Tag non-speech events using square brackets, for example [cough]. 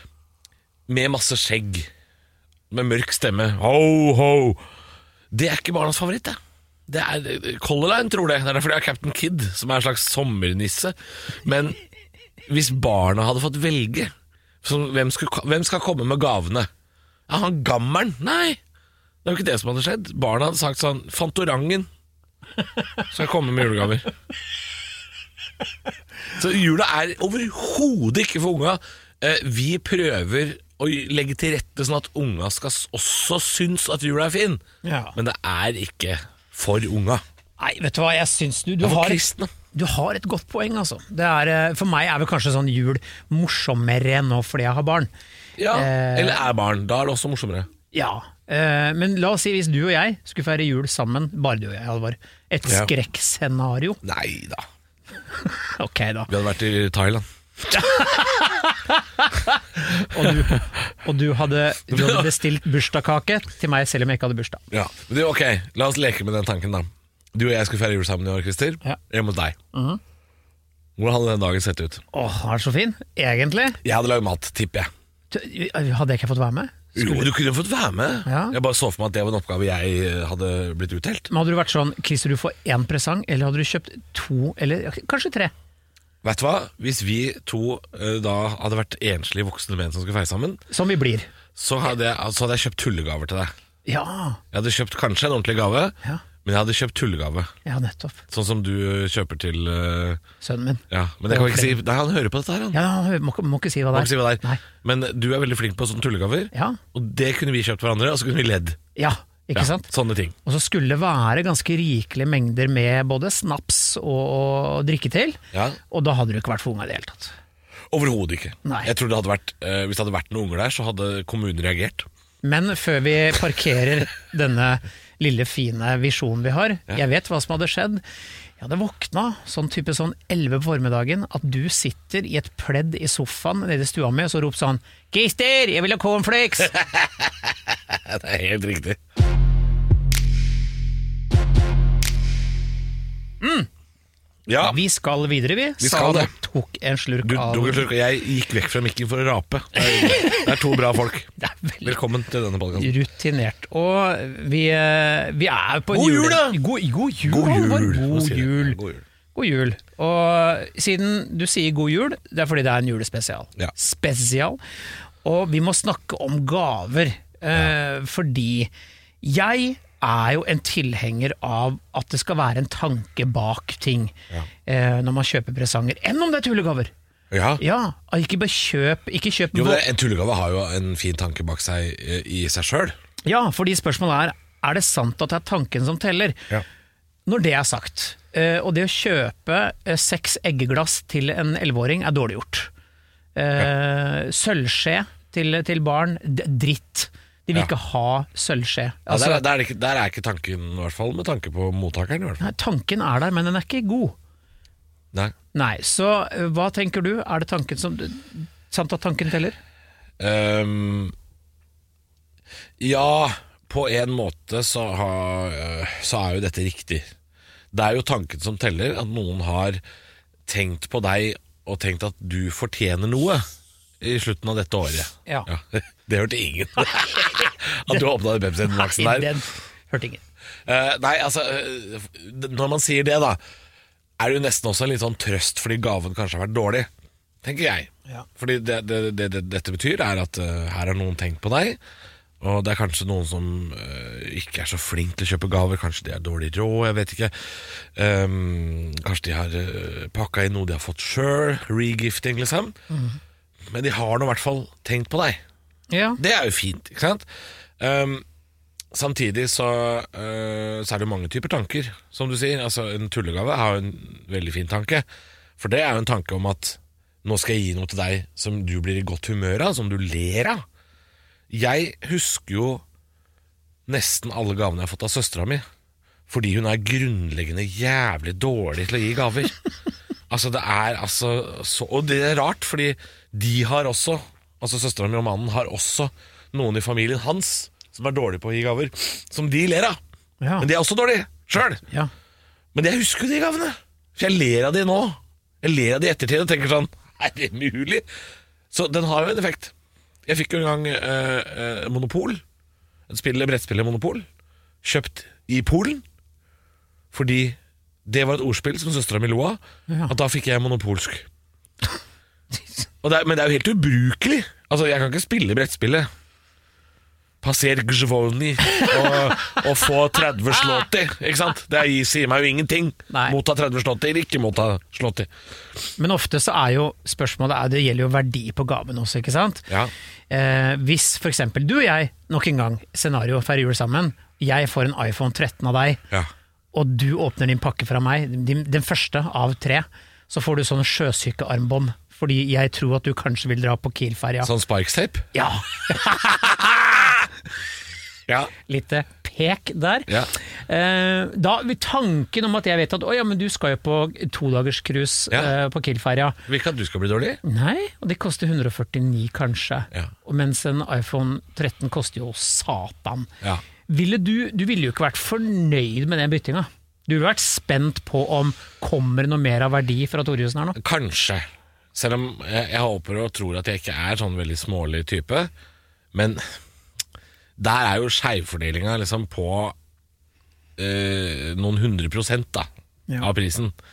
Med masse skjegg. Med mørk stemme. Ho, ho! Det er ikke barnas favoritt, det. Det er eh, Color Line tror det. Det er derfor de har Captain Kid, som er en slags sommernisse. Men hvis barna hadde fått velge sånn, hvem, skulle, hvem skal komme med gavene? Ja, han gammelen? Nei! Det er jo ikke det som hadde skjedd. Barna hadde sagt sånn Fantorangen skal komme med julegaver. Så jula er overhodet ikke for unga. Eh, Vi prøver å legge til rette sånn at unga skal s- også synes at jula er fin, Ja. men det er ikke for unga. Nei, vet du hva, jeg syns du, du Det er har for et, kristne. du har et godt poeng, altså. Det er, eh, for meg er vel kanskje sånn jul morsommere nå fordi jeg har barn. Ja, Eh. Eller er barn. Da er det også morsommere. Ja. eh, Men la oss si hvis du og jeg skulle feire jul sammen, bare du og jeg, Halvor. Et Ja. skrekkscenario. Nei da. Ok, [laughs] da. Vi hadde vært i Thailand. Og du, og du, hadde, du hadde bestilt bursdagskake til meg selv om jeg ikke hadde bursdag. Ja, men det er ok, La oss leke med den tanken, da. Du og jeg skulle feire jul sammen i år, Christer. Ja. Mhm. Hjemme hos deg. Hvordan hadde den dagen sett ut? Åh, han er så fin, egentlig. Jeg hadde lagd mat, tipper jeg. Du, Hadde jeg ikke fått være med? Jo, du kunne fått være med. Ja. Jeg bare så for meg at det var en oppgave jeg eh, hadde blitt utdelt. Men hadde du vært sånn, Christer du får én presang, eller hadde du kjøpt to, eller kanskje tre? Vet du hva? Hvis vi to eh, da hadde vært enslige voksne menn som skulle feire sammen, Som vi blir. så hadde, jeg, så hadde jeg kjøpt tullegaver til deg. Ja, Jeg hadde kjøpt kanskje en ordentlig gave, Ja. men jeg hadde kjøpt tullegave. ja nettopp. Sånn som du kjøper til eh, Sønnen min. Ja, men det kan vi ikke si. Nei, han hører på dette her, han. Ja, hø- må, ikke- må ikke si hva Må det er. ikke si hva det er. Nei. Men du er veldig flink på sånne tullegaver. Ja, Og det kunne vi kjøpt hverandre, og så kunne vi ledd. ja ikke Ja, sant? Sånne ting. Og så skulle det være ganske rikelige mengder med både snaps og, og drikke til. Ja. Og da hadde du ikke vært for unga i det hele tatt. Overhodet ikke. Nei. Jeg tror det hadde vært, eh, Hvis det hadde vært noen unger der, så hadde kommunen reagert. Men før vi parkerer [laughs] denne lille fine visjonen vi har, jeg vet hva som hadde skjedd. Jeg hadde våkna sånn type sånn 11 på formiddagen, at du sitter i et pledd i sofaen nede i stua mi, og så roper sånn 'Christer, jeg vil ha cornflakes!' Ja, det er helt riktig. Ja, Mm. Vi skal videre, vi. Vi skal Sa han det. og tok en slurk du, av Douglas Lurk og jeg gikk vekk fra mikken for å rape. Det er, det er to bra folk. Det er veldig Velkommen til denne podkasten. rutinert. Og vi, eh, vi er på en God jul, jule- da! God, god jul! God jul! Halvor. Nå God sier jeg det. jul. Ja, god jul. God jul. Og siden du sier god jul, det er fordi det er en julespesial. Ja. Spesial. Og vi må snakke om gaver, eh, fordi jeg er jo en tilhenger av at det skal være en tanke bak ting eh, når man kjøper presanger. Enn om det er tullegaver! Ja. Ja, ikke bare kjøp, ikke kjøp Jo, men En tullegave har jo en fin tanke bak seg eh, i seg sjøl. Ja, fordi spørsmålet er Er det sant at det er tanken som teller? Ja. Når det er sagt, eh, og det å kjøpe eh, seks eggeglass til en elleveåring er dårlig gjort. Eh, Eh, Sølvskje til, til barn, d- dritt. De vil Ja. ikke ha sølvskje. Ja, Altså, der, er- der, er det ikke, der er ikke tanken, i hvert fall med tanke på mottakeren. i hvert fall nei, tanken er der, men den er ikke god. Nei. Nei, så eh, hva tenker du? Er det tanken som Sant at tanken teller? Ehm, ja, på en måte så, har, øh, så er jo dette riktig. Det er jo tanken som teller, at noen har tenkt på deg og tenkt at du fortjener noe i slutten av dette året. Ja. [laughs] Det [laughs] hørte ingen. at du åpna den Pepsi-maksen der. den hørte ingen. Eh, nei, altså eh, Når man sier det, da, er det jo nesten også en litt sånn trøst fordi gaven kanskje har vært dårlig, tenker jeg. Ja. Fordi det, det, det, det dette betyr, er at eh, her har noen tenkt på deg. Og det er kanskje noen som eh, ikke er så flink til å kjøpe gaver. Kanskje de er dårlig råd, jeg vet ikke. Ehm, kanskje de har uh, pakka inn noe de har fått sjøl. Regifting, liksom. Men de har nå i hvert fall tenkt på deg. Ja. Det er jo fint, ikke sant? Ehm, samtidig så, eh, så er det jo mange typer tanker, som du sier. Altså, en tullegave har jo en veldig fin tanke. For det er jo en tanke om at nå skal jeg gi noe til deg som du blir i godt humør av, som du ler av. Jeg husker jo nesten alle gavene jeg har fått av søstera mi. Fordi hun er grunnleggende jævlig dårlig til å gi gaver. altså det er altså så, Og det er rart, fordi de har også Altså Søstera mi og mannen har også noen i familien hans som er dårlig på å gi gaver, som de ler av. Ja. Men de er også dårlige sjøl. ja. Men jeg husker jo de gavene. For jeg ler av de nå. Jeg ler av de i ettertid og tenker sånn [laughs] Er det mulig? Så den har jo en effekt. Jeg fikk jo en gang eh, eh, Monopol. Et spill, brettspillet Monopol. Kjøpt i Polen. Fordi det var et ordspill som søstera mi lo av. Ja. At da fikk jeg [laughs] monopolsk. Og det er, men det er jo helt ubrukelig. Altså, Jeg kan ikke spille brettspillet. Passer Gjvolny og, og få 30 slåtti. Ikke sant? Det er, sier meg jo ingenting. Nei. Motta 30 slåtti eller ikke motta slåtti. Men ofte så er jo spørsmålet er, Det gjelder jo verdi på gaven også, ikke sant? Ja. Eh, hvis f.eks. du og jeg, nok en gang, scenario feirer jul sammen. Jeg får en iPhone 13 av deg, Ja. og du åpner din pakke fra meg, din, den første av tre. Så får du sånn sjøsykearmbånd, fordi jeg tror at du kanskje vil dra på Kiel-ferja. Sånn sparkstape? Ja, Ja. litt eh, pek der. Ja. Eh, da Tanken om at jeg vet at å ja, men du skal jo på todagerscruise Ja. eh, på Kiel-ferja. Vil ikke at du skal bli dårlig. Nei, og det koster 149 kanskje. Ja. Og Mens en iPhone 13 koster jo satan. Ja. Ville du, du ville jo ikke vært fornøyd med den byttinga. Du ville vært spent på om kommer det noe mer av verdi fra Torjussen her nå. Kanskje. Selv om jeg, jeg håper og tror at jeg ikke er sånn veldig smålig type. Men der er jo skjevfordelinga liksom på eh, noen hundre prosent da, Ja. av prisen.